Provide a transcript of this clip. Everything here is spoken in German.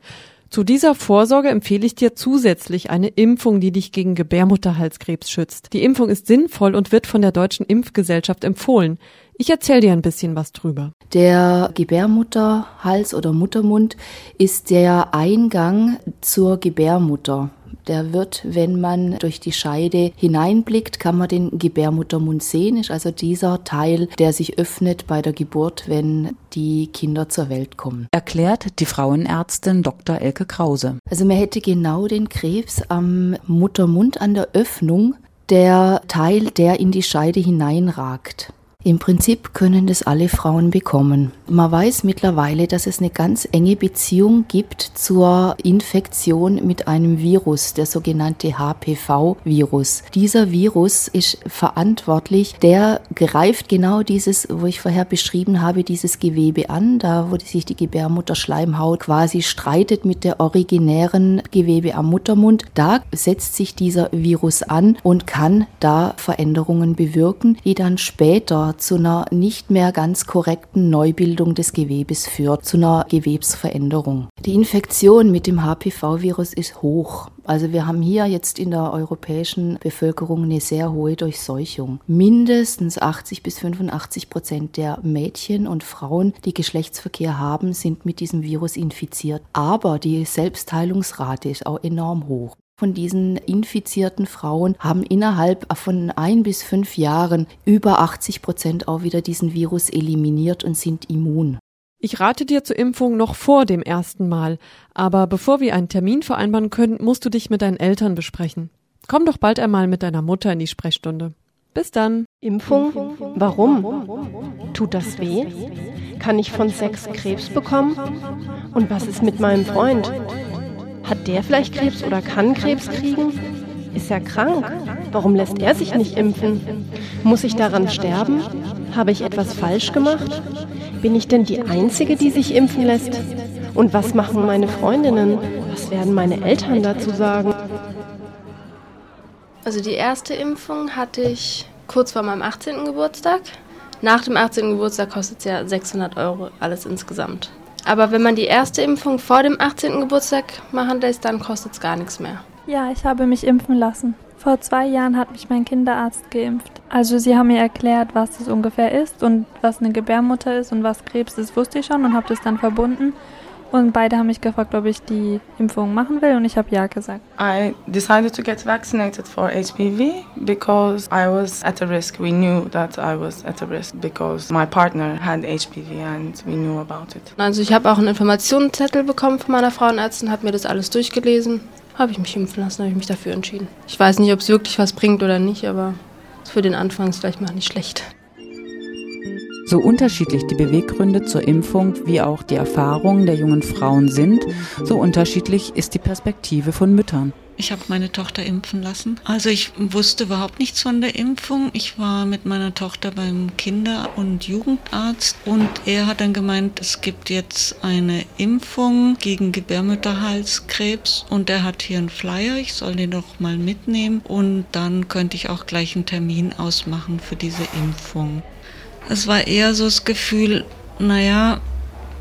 Zu dieser Vorsorge empfehle ich dir zusätzlich eine Impfung, die dich gegen Gebärmutterhalskrebs schützt. Die Impfung ist sinnvoll und wird von der Deutschen Impfgesellschaft empfohlen. Ich erzähle dir ein bisschen was drüber. Der Gebärmutterhals oder Muttermund ist der Eingang zur Gebärmutter. Der wird, wenn man durch die Scheide hineinblickt, kann man den Gebärmuttermund sehen. Ist also dieser Teil, der sich öffnet bei der Geburt, wenn die Kinder zur Welt kommen. Erklärt die Frauenärztin Dr. Elke Krause. Also man hätte genau den Krebs am Muttermund an der Öffnung, der Teil, der in die Scheide hineinragt. Im Prinzip können das alle Frauen bekommen. Man weiß mittlerweile, dass es eine ganz enge Beziehung gibt zur Infektion mit einem Virus, der sogenannte HPV-Virus. Dieser Virus ist verantwortlich, der greift genau dieses, wo ich vorher beschrieben habe, dieses Gewebe an, da wo sich die Gebärmutterschleimhaut quasi streitet mit der originären Gewebe am Muttermund. Da setzt sich dieser Virus an und kann da Veränderungen bewirken, die dann später zu einer nicht mehr ganz korrekten Neubildung des Gewebes führt, zu einer Gewebsveränderung. Die Infektion mit dem HPV-Virus ist hoch. Also wir haben hier jetzt in der europäischen Bevölkerung eine sehr hohe Durchseuchung. Mindestens 80 bis 85 Prozent der Mädchen und Frauen, die Geschlechtsverkehr haben, sind mit diesem Virus infiziert. Aber die Selbstheilungsrate ist auch enorm hoch von diesen infizierten Frauen haben innerhalb von ein bis fünf Jahren über 80 Prozent auch wieder diesen Virus eliminiert und sind immun. Ich rate dir zur Impfung noch vor dem ersten Mal, aber bevor wir einen Termin vereinbaren können, musst du dich mit deinen Eltern besprechen. Komm doch bald einmal mit deiner Mutter in die Sprechstunde. Bis dann. Impfung? Warum? Tut das weh? Kann ich von Sex Krebs bekommen? Und was ist mit meinem Freund? Hat der vielleicht Krebs oder kann Krebs kriegen? Ist er krank? Warum lässt er sich nicht impfen? Muss ich daran sterben? Habe ich etwas falsch gemacht? Bin ich denn die Einzige, die sich impfen lässt? Und was machen meine Freundinnen? Was werden meine Eltern dazu sagen? Also die erste Impfung hatte ich kurz vor meinem 18. Geburtstag. Nach dem 18. Geburtstag kostet es ja 600 Euro alles insgesamt. Aber wenn man die erste Impfung vor dem 18. Geburtstag machen lässt, dann kostet es gar nichts mehr. Ja, ich habe mich impfen lassen. Vor zwei Jahren hat mich mein Kinderarzt geimpft. Also sie haben mir erklärt, was das ungefähr ist und was eine Gebärmutter ist und was Krebs ist, wusste ich schon und habe das dann verbunden. Und beide haben mich gefragt, ob ich die Impfung machen will und ich habe ja gesagt. I decided to get vaccinated for HPV because I was at a risk. We knew that I was at a risk because my partner had HPV and we knew about it. Also ich habe auch einen Informationszettel bekommen von meiner Frauenärztin, habe mir das alles durchgelesen, habe ich mich impfen lassen, habe ich mich dafür entschieden. Ich weiß nicht, ob es wirklich was bringt oder nicht, aber für den Anfang ist vielleicht mal nicht schlecht. So unterschiedlich die Beweggründe zur Impfung wie auch die Erfahrungen der jungen Frauen sind, so unterschiedlich ist die Perspektive von Müttern. Ich habe meine Tochter impfen lassen. Also ich wusste überhaupt nichts von der Impfung. Ich war mit meiner Tochter beim Kinder- und Jugendarzt und er hat dann gemeint, es gibt jetzt eine Impfung gegen Gebärmutterhalskrebs und er hat hier einen Flyer, ich soll den doch mal mitnehmen und dann könnte ich auch gleich einen Termin ausmachen für diese Impfung. Es war eher so das Gefühl, naja,